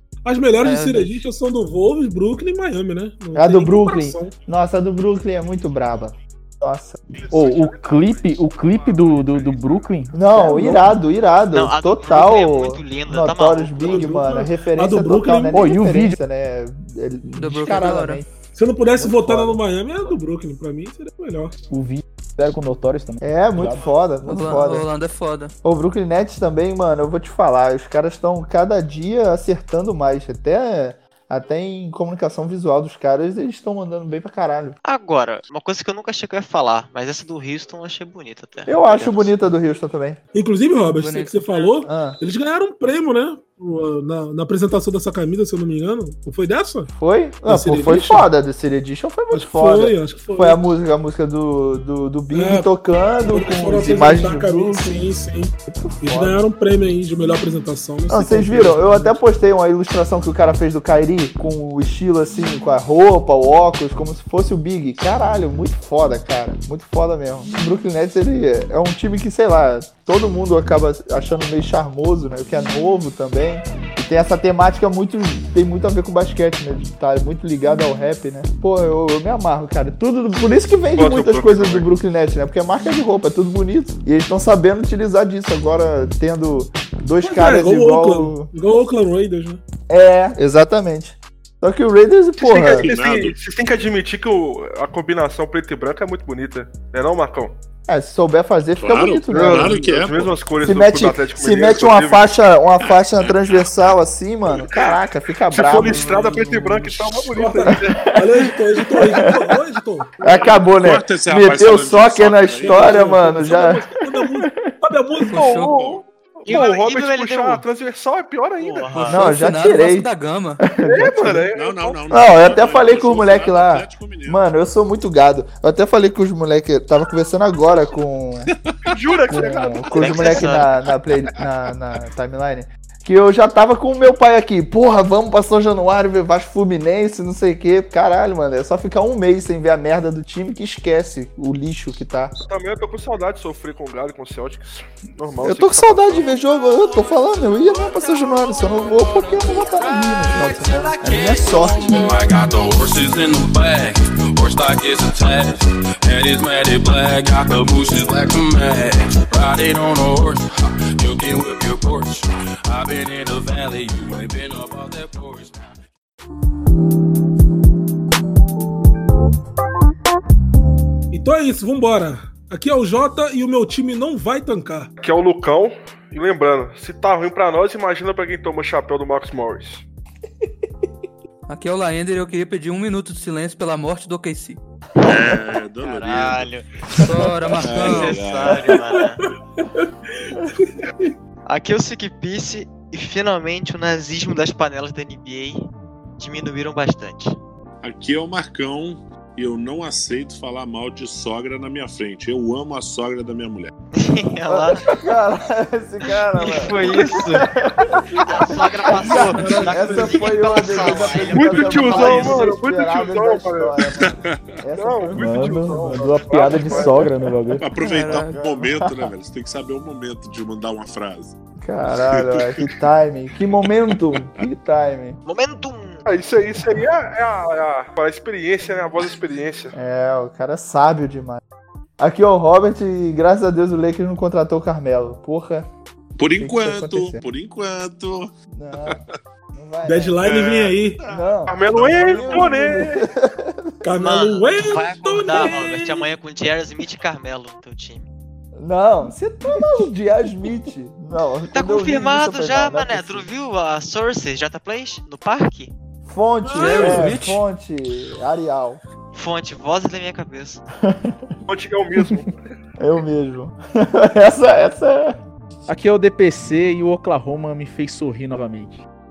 As melhores É, de Cira verdade. Edition são do Wolves, Brooklyn e Miami, né? Não É A tem do nem Brooklyn. comparação. Nossa, a do Brooklyn é muito braba. Nossa. Ô, o clipe, o clipe do, do, do Brooklyn. É, Não, irado, irado. Não, a do total. Brooklyn é muito linda, tá Notorious maluco. Big, A do é mano. Brooklyn- Referência a do total, Brooklyn- né? Pô, e o Referência, né? É- né? Brooklyn é Descaradamente. Se eu não pudesse Muito votar na É foda. do Miami, era do Brooklyn. Pra mim seria melhor. O vídeo fizeram com o Notorious também. É, muito foda, muito Holanda, foda. Holanda é foda. O Brooklyn Nets também, mano, eu vou te falar, os caras estão cada dia acertando mais, até, até em comunicação visual dos caras, eles estão mandando bem pra caralho. Agora, uma coisa que eu nunca achei que eu ia falar, mas essa do Houston eu achei bonita até. Eu acho bonita do Houston também. Inclusive, Robert, Bonito. sei que você falou, Ah, eles ganharam um prêmio, né? Pro- Na, na apresentação dessa camisa, se eu não me engano. Ou foi dessa? foi? Ah, City pô, foi Edition? foda, The City Edition foi muito Acho que foda. foi, acho que foi. Foi a música, a música do, do, do Big É, tocando, Eles com foram as imagens apresentar do a camisa, Big. sim, sim. Eles foda. ganharam um prêmio aí de melhor apresentação. não sei é Ah, vocês qual viram? foi. Eu até postei uma ilustração que o cara fez do Kairi com o estilo assim, com a roupa, o óculos, como se fosse o Big. Caralho, muito foda, cara. Muito foda mesmo. O Brooklyn Nets, ele é- é um time que, sei lá, todo mundo acaba achando meio charmoso, né? Que é novo também. E tem essa temática muito. Tem muito a ver com basquete, né? de Tá muito ligado ao rap, né? Pô, eu, eu me amarro, cara. Tudo. Por isso que vende Bota o muitas Brooklyn coisas do também. Brooklyn Nets, né? Porque é marca de roupa, é tudo bonito. E eles estão sabendo utilizar disso agora, tendo dois um Pois é, caras igual o igual. Oakland- Igual o Oakland Raiders, né? É, exatamente. Só que o Raiders, Vocês têm que- porra. vocês têm- Vocês têm que admitir que o- a combinação preto e branco é muito bonita. Né não, Marcão? é, se souber fazer, fica Claro, bonito, né? claro. que é, As pô. mesmas cores Se do mete, do Atlético se Mineiro, mete uma inclusive. faixa, uma faixa na transversal assim, mano. Caraca, fica Se for brabo. listrada preto e branco, tá uma bonita. né? Olha, editor, editor, editor, ô, editor. Acabou, né? Corta é esse rapaz Meteu falando de soccer na né? soccer aí. história, mano. Já. Sobe a música, sobe a música. Puxou, E Pô, o- o e Robert do LDU? puxar a transversal é pior ainda. Porra. Não, eu já Afinado, tirei. Vasco da Gama. É, mano. é- Não, não, não. Não, eu até Ele falei com o puxou moleque do lá. Atlético Mineiro. Mano, eu sou muito gado. Eu até falei com os moleques. Tava conversando agora com. Jura que você é com, Tem com os que moleques ser na, na, play- na- na timeline. Que eu já tava com o meu pai aqui. Porra, vamos pra São Januário ver Vasco Fluminense, não sei o quê. Caralho, mano. É só ficar um mês sem ver a merda do time que esquece o lixo que tá. Também eu tô com saudade de sofrer com o Galo e com o Celtics. Normal. Eu assim. tô com saudade de ver jogo. Eu tô falando, eu ia mesmo pra São Januário. Só não vou porque eu não vou estar no Rio no final de semana. É minha sorte. I got the horses in the back, horse stock is attached. Head is matted black, got the bushes like a match. Riding on a horse, ha, you can whip your porch. I've been in the valley, you ain't been up off that porch. Então é isso, vambora. Aqui é o Jota e o meu time não vai tancar. Que é o Lucão. E lembrando, se tá ruim pra nós, imagina pra quem toma o chapéu do Marcos Morris. Aqui é o Laender e eu queria pedir um minuto de silêncio pela morte do OKC. É, dolorido. Caralho. Bora, É. Marcão. Necessário, mano. Aqui é o Sigpice e finalmente o nazismo das panelas da NBA diminuíram bastante. Aqui é o Marcão e eu não aceito falar mal de sogra na minha frente. Eu amo a sogra da minha mulher. Olha lá, Caralho, esse cara, o que mano. foi isso? A sogra passou. na Essa cozinha foi pela uma das sala. Muito tiozão, mano. Muito Desesperada tiozão, da mano. história, mano. Essa Não, foi muito tiozão. Mano, mandou uma piada de sogra no bagulho. Aproveitar Caraca. o momento, né, velho? Você tem que saber o momento de mandar uma frase. Caralho, velho, que timing, que momento, que timing. Momentum! Ah, isso aí, isso aí é, é a, é a- a experiência, né? A voz da experiência. É, o cara é sábio demais. Aqui, ó, o Robert, e graças a Deus o Lakers não contratou o Carmelo. Porra, Por que enquanto, acontecer. por enquanto. não, não vai. né? Deadline vem aí. Não. Carmelo entrou, né? Carmelo Mano, vai acordar, Anthony. Robert, amanhã com Jerry Smith e Carmelo no teu time. Não, você tá maluco de Smith. Não, Tá quando eu li confirmado isso, eu falei, já, não, não é mané. Tu não possível. viu a Sources J Plays no parque? Fonte, Jerry é, Smith? fonte, Arial. Fonte, vozes da minha cabeça. Fonte é o mesmo. Eu mesmo. essa, essa é. Aqui é o DPC e o Oklahoma me fez sorrir novamente.